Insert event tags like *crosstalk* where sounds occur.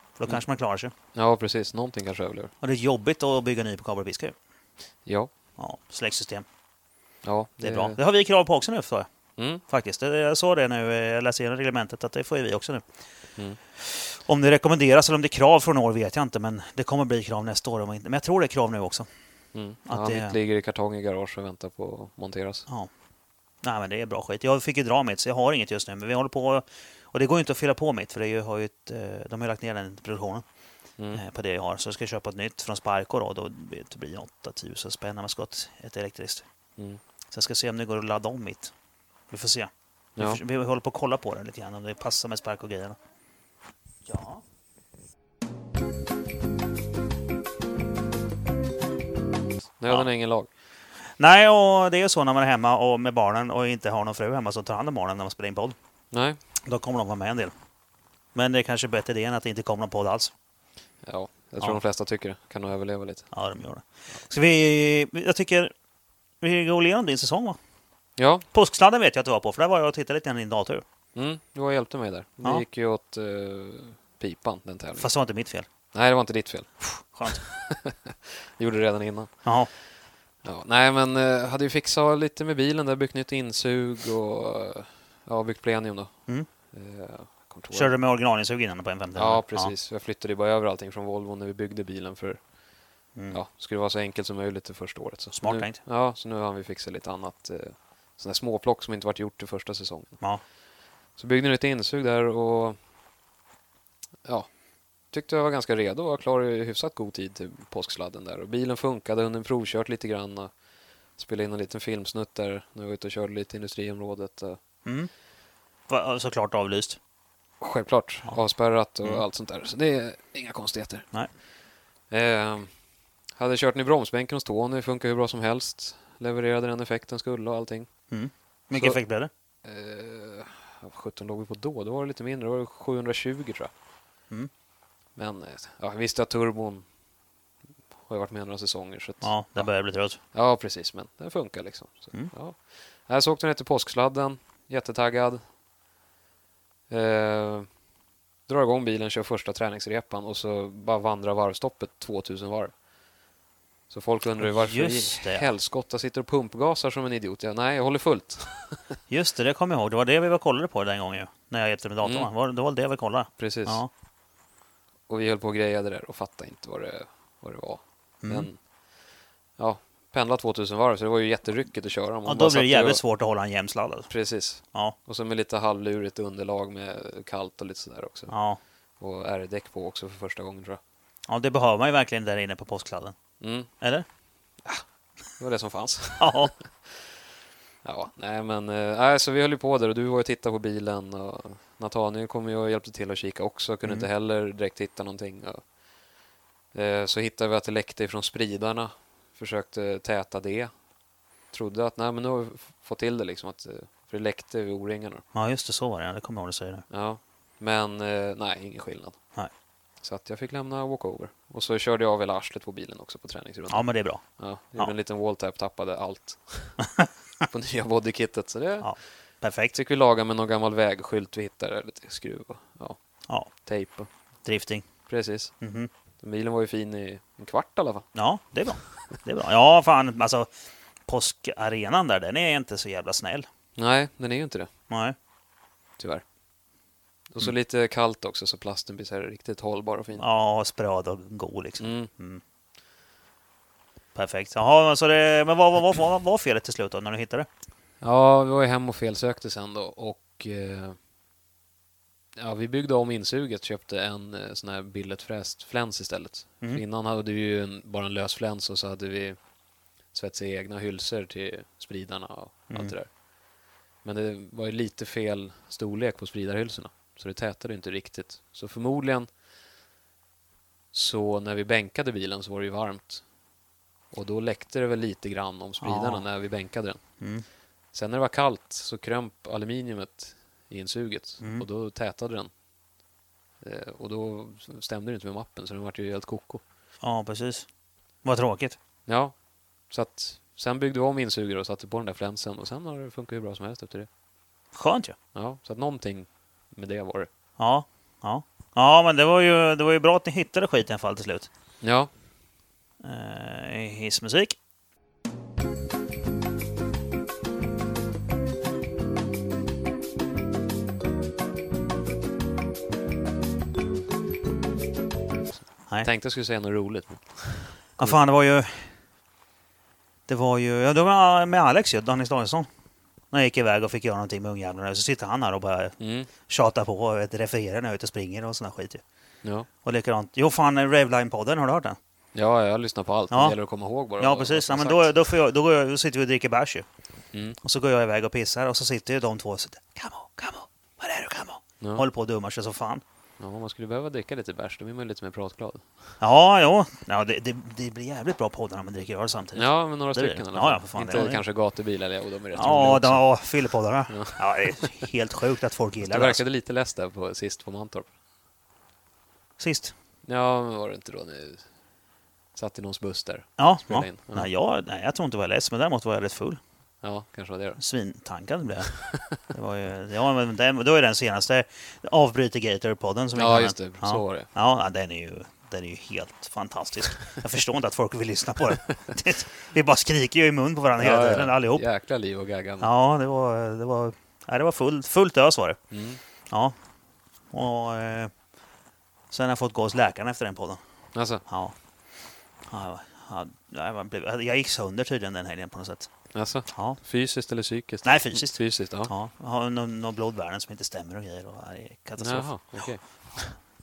För då Mm. kanske man klarar sig. ja, precis. Någonting kanske överlever. Och det är jobbigt att bygga ny på kabelpiska ju. Ja. Ja, släcksystem. Ja, Det är bra. Det har vi krav på också nu, förstår jag. Mm. Faktiskt. Det- Jag såg det nu, eh, jag läste igenom reglementet, att det får ju vi också nu. Mm. Om det rekommenderas eller om det är krav från år vet jag inte, men det kommer bli krav nästa år. om inte- Men jag tror det är krav nu också. Mm. Att ja, det- Mitt ligger i kartong i garage och väntar på att monteras. Ja. Nej, men det är bra skit. Jag fick ju dra mitt, så jag har inget just nu. Men vi håller på och det går ju inte att fylla på mitt, för det är ju, har ju ett, eh, de har ju lagt ner den produktionen Mm. eh, på det jag har. Så jag ska köpa ett nytt från Sparko då. Då blir det blir 8000 spänn när man ska ha ett- ett elektriskt. Mm. Så jag ska se om det går att ladda om mitt. Vi får se. Vi, Ja. får, vi håller på att kolla på det lite grann, om det passar med Sparko-grejerna. Ja. Nöden Ja. är ingen lag. Nej, och det är ju så när man är hemma och med barnen och inte har någon fru hemma som tar hand om barnen när man spelar in podd. Nej. Då kommer de vara med en del. Men det är kanske bättre det än att det inte kommer någon podd alls. Ja, jag tror Ja. de flesta tycker det. Kan nog överleva lite. Ja, de gör det. Ska vi... Jag tycker... Vi går igenom din säsong, va? Ja, Påsksladden vet jag att du var på, för där var jag och tittade lite grann i din dator. mm, du har hjälpte mig där. Det Ja. gick ju åt eh, pipan, den tävlingen. Fast det var inte mitt fel. Nej, det var inte ditt fel. Skönt. *laughs* Det gjorde du redan innan. Jaha. Ja, nej, men eh, hade ju fixat lite med bilen där, byggt nytt insug och eh, ja, byggt plenium då. Mm. Eh, kommer inte ihåg. Körde du med originalinsug innan på en 50 Ja, precis. Jag flyttade ju bara över allting från Volvo när vi byggde bilen för Ja. Mm. ja, skulle vara så enkelt som möjligt det första året. Så. Smart nu, tänkt. Ja, så nu har vi fixat lite annat. Eh, sådana småplock som inte varit gjort i första säsongen. Ja. Så byggde nytt insug där och ja, tyckte jag var ganska redo och var klar i hyfsat god tid till påsksladden där. Och bilen funkade, hunden provkört lite grann och spelade in en liten filmsnutt där när jag var ute och körde lite i industriområdet. eh, Och Mm. Va- Såklart avlyst. Självklart Ja. avspärrat och Mm. allt sånt där. Så det är inga konstigheter. Nej. Eh, hade kört den i bromsbänken hos Tony, funkar hur bra som helst. Levererade den effekten skulle och allting. Mycket Så- effekt blev det. Eh, vad 17 låg vi på då? Då var det lite mindre. Då var det 720 tror jag. Mm. Men eh, ja, jag visste att turbon har ju varit med några säsonger. Så att, ja. Ja, där började jag bli trött. precis. Men den funkar liksom. Så, Mm. ja. Jag såg den efter påsksladden. Jättetaggad. Eh, Drar igång bilen, kör första träningsrepan och så bara vandrar varvstoppet 2000 varv. Så folk undrar ju varför Just i det. helskotta sitter och pumpgasar som en idiot. Ja, nej, jag håller fullt. *laughs* Just det, det kommer jag ihåg. Det var det vi var kollade på den gången ju. När jag hjälpte med datorn. Mm. Var- Det var det vi kollade. Precis. Ja. Och vi höll på och grejade där och fattade inte vad det, vad det var. Mm. Men ja, pendla 2000 varv, så det var ju jätteryckigt att köra. Man ja, bara då satt blir ju det jävligt och- svårt att hålla en jämn sladdad. Precis. Ja. Och så med lite halvlurigt underlag med kallt och lite sådär också. Ja. Och R-däck på också för första gången tror ja, det behöver man ju verkligen där inne på påskkladden. jag. Mm, *laughs* Eller? det var det som fanns. *laughs* Ja. Ja, nej men eh, nej, så vi höll ju på där och du var ju och tittade på bilen och Nathaniel kom ju och hjälpte till att kika också, kunde Mm. inte heller direkt hitta någonting. Och, eh, så hittade vi att det läckte ifrån spridarna, försökte täta det. Trodde att nej men nu har vi f- fått till det liksom, att, eh, för det läckte vid O-ringarna. ja, just det. Så var det. ja. Det kommer jag ihåg att du säger nu. Ja, men eh, nej, ingen skillnad. Nej. Så att jag fick lämna walkover. Och så körde jag av hela arslet på bilen också på träningsrundan. Ja, men det är bra. Ja, gjorde Ja. en liten walltap, *laughs* tappade allt på nya bodykittet. Så det Ja. Perfekt. fick vi laga med någon gammal vägskylt vi hittade, lite skruv och ja, Ja, tejp. och- drifting. Precis. Mhm. Bilen var ju fin i en kvart i alla fall. Ja, det är bra. Det är bra. Ja, fan alltså. Påskarenan där, den är inte så jävla snäll. Nej, den är ju inte det, Nej. tyvärr. Och så lite kallt också, så plasten blir så här riktigt hållbar och fin. Mm. Ja, spröd och god liksom. Mm. Mm. Perfekt. Jaha, så det, men vad, vad, vad, vad var felet till slut då, när du hittade det? Ja, vi var ju hem och felsökte sen då och eh, ja, vi byggde om insuget, köpte en eh, sån här billigt fräst fläns istället. Mm. För innan hade vi ju en, bara en lös fläns och så hade vi svetsade egna hylsor till spridarna och Mm. allt det där. Men det var ju lite fel storlek på spridarhylsorna, så det tätade inte riktigt. Så förmodligen så när vi bänkade bilen så var det ju varmt. Och då läckte det väl lite grann om spridarna Ja. när vi bänkade den. Mm. Sen när det var kallt så krömp aluminiumet i insuget Mm. och då tätade den. Eh, och då stämde det inte med mappen så den vart ju helt koko. Ja, precis. Vad tråkigt. Ja, så att sen byggde vi om insuget och satte på den där flänsen och sen har det funkat hur bra som helst efter det. Skönt ju. Ja, så att någonting med det var det. Ja, ja. Ja, men det var ju, det var ju bra att ni hittade skiten i alla fall till slut. Ja, Eh, hissmusik. Nej. tänkte jag skulle säga något roligt. Ja, fan, det var ju... Det var ju... Ja, det var med Alex ju, Dennis Danielsson. När jag gick iväg och fick göra någonting med ungjävlarna. Så sitter han här och bara Mm, tjatar på och vet, refererar när jag är ute och springer och sån här skit ju. ja. Och likadant. Jo, fan, Raveline-podden, har du hört den? ja, jag lyssnar på allt. Ja. Det gäller att komma ihåg bara. Ja, vad- precis. Ja, vad men som då, sagts. då, får jag, då, går jag, då sitter vi och dricker bärs ju. Mm. Och så går jag iväg och pissar och så sitter ju de två och sitter Come on, come on, var är du, come on? Ja. Håller på och dummar sig som fan. ja, man skulle behöva dricka lite bärs, då blir man ju lite mer pratglad. Ja, jo. Ja, det, det, det blir jävligt bra poddar när man dricker öl samtidigt. Ja, men några Det blir stycken i det. alla Ja, ja, för fan, det Inte är det. kanske gatubil, eller jo, de är rätt Ja, roliga också. ja fyllepoddarna. Ja. det är helt sjukt att folk gillar Du det. Alltså. verkade lite less där på, sist på Mantorp. Sist. Ja, men var det inte då ni satt i någons buss där? Ja, Spela ja. in. Ja. Nej, jag, nej, jag tror inte jag var less, men däremot var jag rätt full. Ja, kanske var det då. Svintankad blev *laughs* jag. Det var ju, ja, men det, då är den senaste Avbryter Gator-podden som vi kallar Ja, den. just det. Så var det. Ja, ja, den är ju, den är ju helt fantastisk. Jag förstår inte att folk vill lyssna på den. *laughs* Det- Vi bara skriker ju i mun på varandra hela tiden, allihop. Jäkla liv och gaggan. Ja, det var, det var, nej, det var fullt, fullt ös var det. Mm. Ja. Och, eh, sen har jag fått gå hos läkaren efter den podden. Alltså, Ja. ja, ja, jag, var- blev- jag gick sönder tydligen den helgen på något sätt. alltså, Ja, fysiskt eller psykiskt? Nej, fysiskt. Fysiskt, ja. ja. jag har någon, någon blodvärden som inte stämmer och grejer. Och, ja, det är katastrof. Jaha, okej.